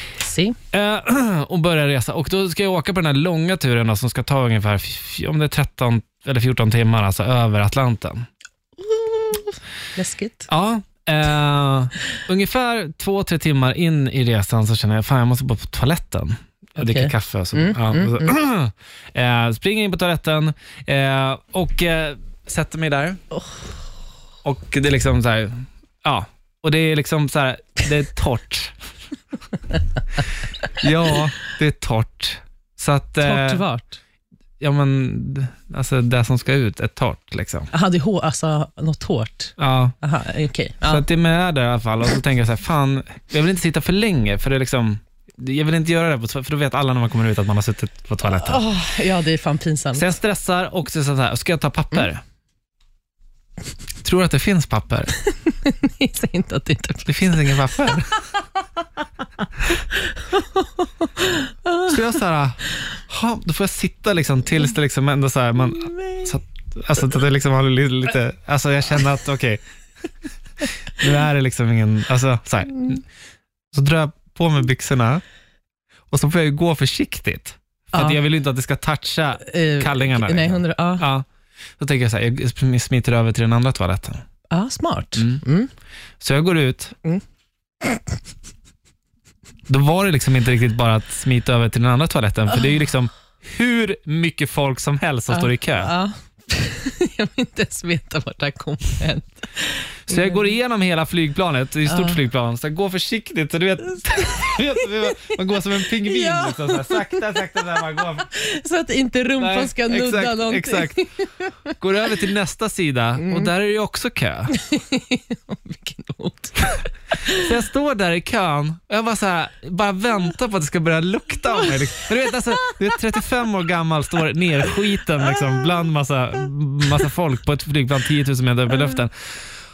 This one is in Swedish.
Se. Eh, och börjar resa. Och då ska jag åka på den här långa turen då, som ska ta ungefär f- om det är 13 eller 14 timmar, alltså över Atlanten. Läskigt. Ja, eh, ungefär två, tre timmar in i resan så känner jag, fan jag måste bara på toaletten. Jag Okej. Mm, dricker kaffe. och Så, ja, och så, eh, springer in på toaletten eh, och eh, sätter mig där. Och det är liksom så här, ja, och det är liksom så här, det är torrt. ja, det är torrt. Så att, eh, Torrt vart? ja men, alltså det som ska ut är torrt liksom. Aha, det är hår, alltså något hårt. Ja. Aha, okej. Så Ja. att det är med där i alla fall och så tänker jag så här, fan, jag vill inte sitta för länge för det är liksom, jag vill inte göra det, på toa- för då vet alla när man kommer ut att man har suttit på toaletten. Åh, ja, det är fan pinsamt. Så jag stressar och så så här, ska jag ta papper? Mm. Tror att det finns papper? Säg inte att det inte Det finns inget papper. så jag så här, ha, då får jag sitta liksom tills det liksom ändå så här, man, så att, alltså att det liksom har li- lite, alltså jag känner att okej, nu är det liksom ingen, alltså så här. Mm. Så drar jag på mig byxorna och så får jag ju gå försiktigt. För att Ja. jag vill ju inte att det ska toucha Eh, kallingarna. Nej, liksom. hundra, ja. Ja. Då tänker jag så här, jag sm- smiter över till den andra toaletten. ja, smart. Mm. Mm. Så jag går ut. Mm. Då var det liksom inte riktigt bara att smita över till den andra toaletten, för det är ju liksom hur mycket folk som helst som står i kö. Ja. jag vill inte ens veta vart det här kommer än. Så Mm. jag går igenom hela flygplanet, det är ett stort flygplan, så jag går försiktigt. Så du vet, du vet, man går som en pingvin, Ja. liksom, så här, sakta, sakta. Så här, man går. Så att inte rumpan Nej, ska nudda exakt, någonting. Mm. Exakt. Går över till nästa sida och där är det ju också kö. Vilken ot. Så jag står där i kön och jag bara, så här, bara väntar på att det ska börja lukta av mig. liksom. Men Du vet, alltså, du vet 35 år gammal, står nerskiten liksom, bland massa, massa folk på ett flygplan 10 000 meter upp i luften.